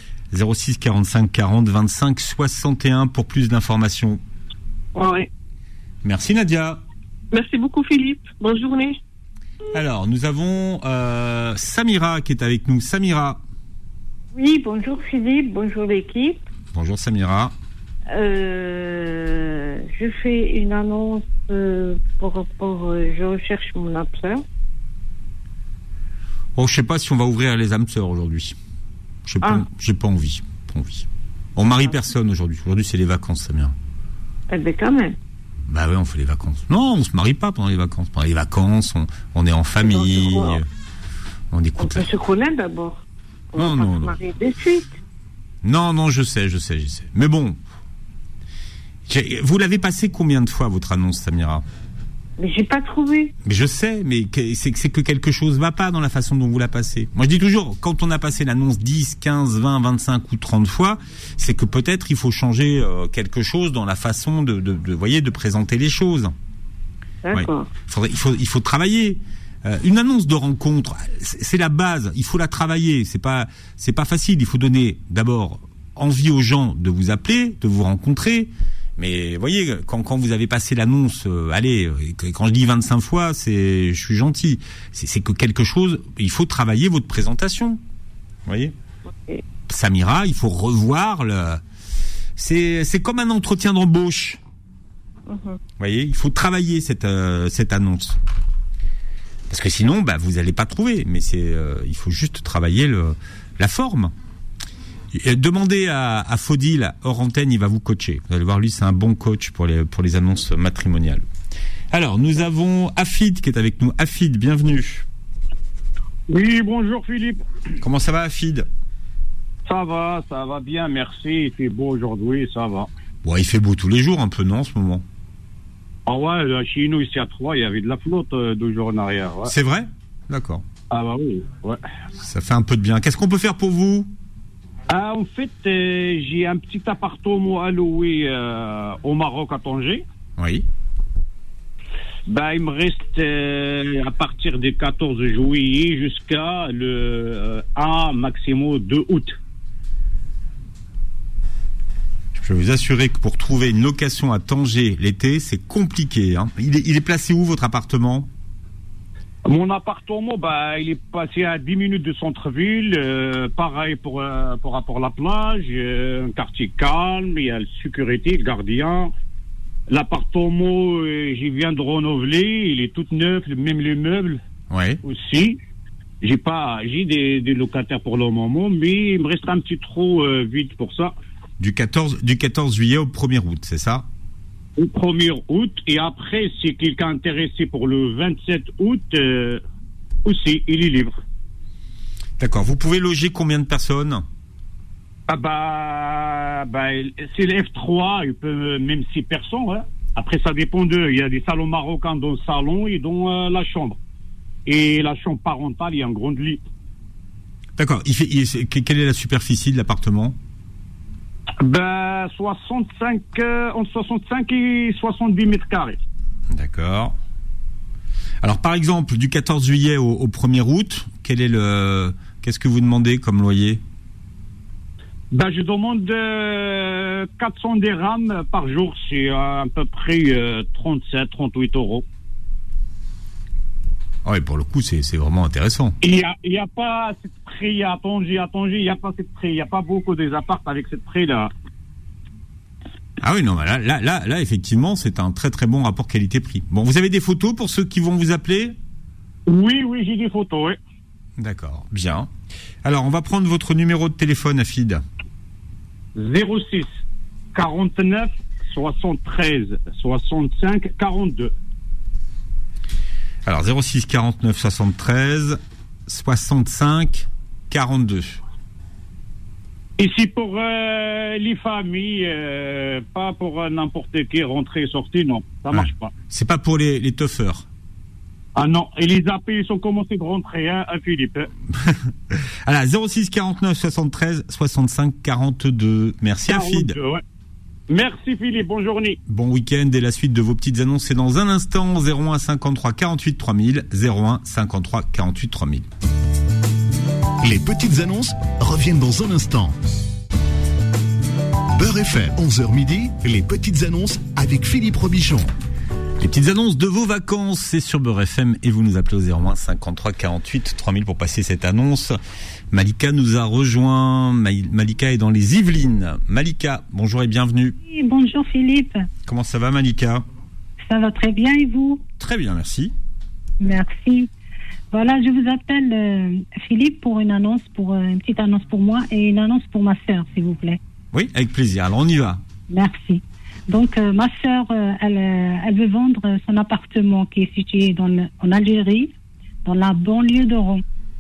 06 45 40 25 61 pour plus d'informations. Ouais, ouais. Merci Nadia. Merci beaucoup Philippe. Bonne journée. Alors, nous avons euh, Samira qui est avec nous. Samira. Oui, bonjour Philippe, bonjour l'équipe. Bonjour Samira. Euh, je fais une annonce euh, pour, pour euh, je recherche mon âme sœur. Oh, je sais pas si on va ouvrir les âmes sœurs aujourd'hui. Je Ah. sais pas, j'ai pas envie. Pas envie. On marie personne aujourd'hui. Aujourd'hui, c'est les vacances, Samira. Eh bien quand même. Bah ouais, on fait les vacances. Non, on se marie pas pendant les vacances. Pendant les vacances, on, on est en famille, On se voit. euh, on On écoute. peut La... se connaître d'abord. On va Non, pas non, se non. marier de suite. Non, non, je sais, je sais, je sais. Mais bon, J'ai- vous l'avez passé combien de fois votre annonce, Samira Mais j'ai pas trouvé. Mais je sais, mais que- c'est que- c'est que quelque chose va pas dans la façon dont vous la passez. Moi, je dis toujours, quand on a passé l'annonce 10, 15, 20, 25 ou 30 fois, c'est que peut-être il faut changer euh, quelque chose dans la façon de, de, de- voyez, de présenter les choses. D'accord. Faudrait- il, faut, il faut travailler. Euh, une annonce de rencontre, c'est c'est la base. Il faut la travailler. C'est pas, c'est pas facile. Il faut donner d'abord envie aux gens de vous appeler, de vous rencontrer. Mais voyez, quand, quand vous avez passé l'annonce, euh, allez, euh, et que- quand je dis 25 fois, c'est, je suis gentil. C'est c'est que quelque chose. Il faut travailler votre présentation. Voyez. Ok. Samira, il faut revoir le. C'est, c'est comme un entretien d'embauche. Vous voyez, il faut travailler cette, euh, cette annonce. Parce que sinon, bah, vous n'allez pas trouver. Mais c'est, euh, il faut juste travailler le, la forme. Et euh, demandez à, à Faudil, hors antenne, il va vous coacher. Vous allez voir, lui, c'est un bon coach pour les, pour les annonces matrimoniales. Alors, nous avons Afid qui est avec nous. Afid, bienvenue. Oui, bonjour Philippe. Comment ça va, Afid Ça va, ça va bien, merci. Il fait beau aujourd'hui, ça va. Bon, il fait beau tous les jours un peu, non, en ce moment Ah ouais, là, chez nous, ici à Troyes, il y avait de la flotte euh, deux jours en arrière. ouais. C'est vrai D'accord. Ah bah oui, ouais. Ça fait un peu de bien. Qu'est-ce qu'on peut faire pour vous Ah, en fait, euh, j'ai un petit appartement à louer euh, au Maroc, à Tanger. Oui. Bah, il me reste euh, à partir du 14 juillet jusqu'à le euh, 1 maximum 2 août. Je vais vous assurer que pour trouver une location à Tanger l'été, c'est compliqué. hein. Il, est, il est placé où votre appartement Mon appartement, bah, il est passé à 10 minutes de centre-ville. euh, pareil pour, euh, pour rapport à la plage. euh, un quartier calme, il y a la sécurité, le gardien. L'appartement, euh, j'y viens de renouveler. Il est tout neuf, même les meubles Oui. aussi. J'ai pas, j'ai des, des locataires pour le moment, mais il me reste un petit trou euh, vide pour ça. Du 14, du 14 juillet au 1er août, c'est ça Au 1er août, et après, si quelqu'un est intéressé pour le 27 août, euh, aussi, il est libre. D'accord. Vous pouvez loger combien de personnes Ah bah, bah, c'est le F3, il peut même 6 personnes. hein. Après, ça dépend d'eux. Il y a des salons marocains dans le salon et dans euh, la chambre. Et la chambre parentale, il y a un grand lit. D'accord. Il fait- il- c'est- que- quelle est la superficie de l'appartement Bah, 65, euh, entre 65 et 70 mètres carrés. D'accord. Alors, par exemple, du 14 juillet au, au 1er août, quel est le, qu'est-ce que vous demandez comme loyer Bah, je demande euh, 400 dirhams par jour, c'est euh, à peu près euh, 37, 38 euros. Ah Oui, pour le coup, c'est c'est vraiment intéressant. Il n'y a, il y a pas cette prix à Tanger, à Tanger, il n'y a pas cette prix, il n'y a pas beaucoup des apparts avec cette prix là. Ah oui, non, mais là, là, là, là, effectivement, c'est un très très bon rapport qualité-prix. Bon, vous avez des photos pour ceux qui vont vous appeler Oui, oui, j'ai des photos, oui. D'accord, bien. Alors, on va prendre votre numéro de téléphone, Afid. 06 49 73 65 42. Alors, 06 49 73 65 42. Ici pour euh, les familles, euh, pas pour euh, n'importe qui rentrer et sortir, non, ça marche pas. C'est pas pour les, les toughers. Ah non, et les AP, ils sont commencés de rentrer, hein, à Philippe. Alors, 06 49 73 65 42. Merci, Ah Afid. 42, ouais. Merci Philippe, bonne journée. Bon week-end et la suite de vos petites annonces, c'est dans un instant. 01 53 48 3000. 01 53 48 3000. Les petites annonces reviennent dans un instant. Beurre FM, 11h midi, les petites annonces avec Philippe Robichon. Les petites annonces de vos vacances, c'est sur Beurre FM et vous nous appelez au 01 53 48 3000 pour passer cette annonce. Malika nous a rejoint. Ma- Malika est dans les Yvelines. Malika, bonjour et bienvenue. Oui, bonjour Philippe, Comment ça va Malika ça va très bien et vous Très bien, merci. Merci. Voilà, je vous appelle euh, Philippe pour une annonce, pour euh, une petite annonce pour moi et une annonce pour ma sœur, s'il vous plaît. Oui, avec plaisir. Alors on y va. Merci. Donc, euh, ma sœur, euh, elle, euh, elle veut vendre euh, son appartement qui est situé dans le- en Algérie, dans la banlieue d'Oran,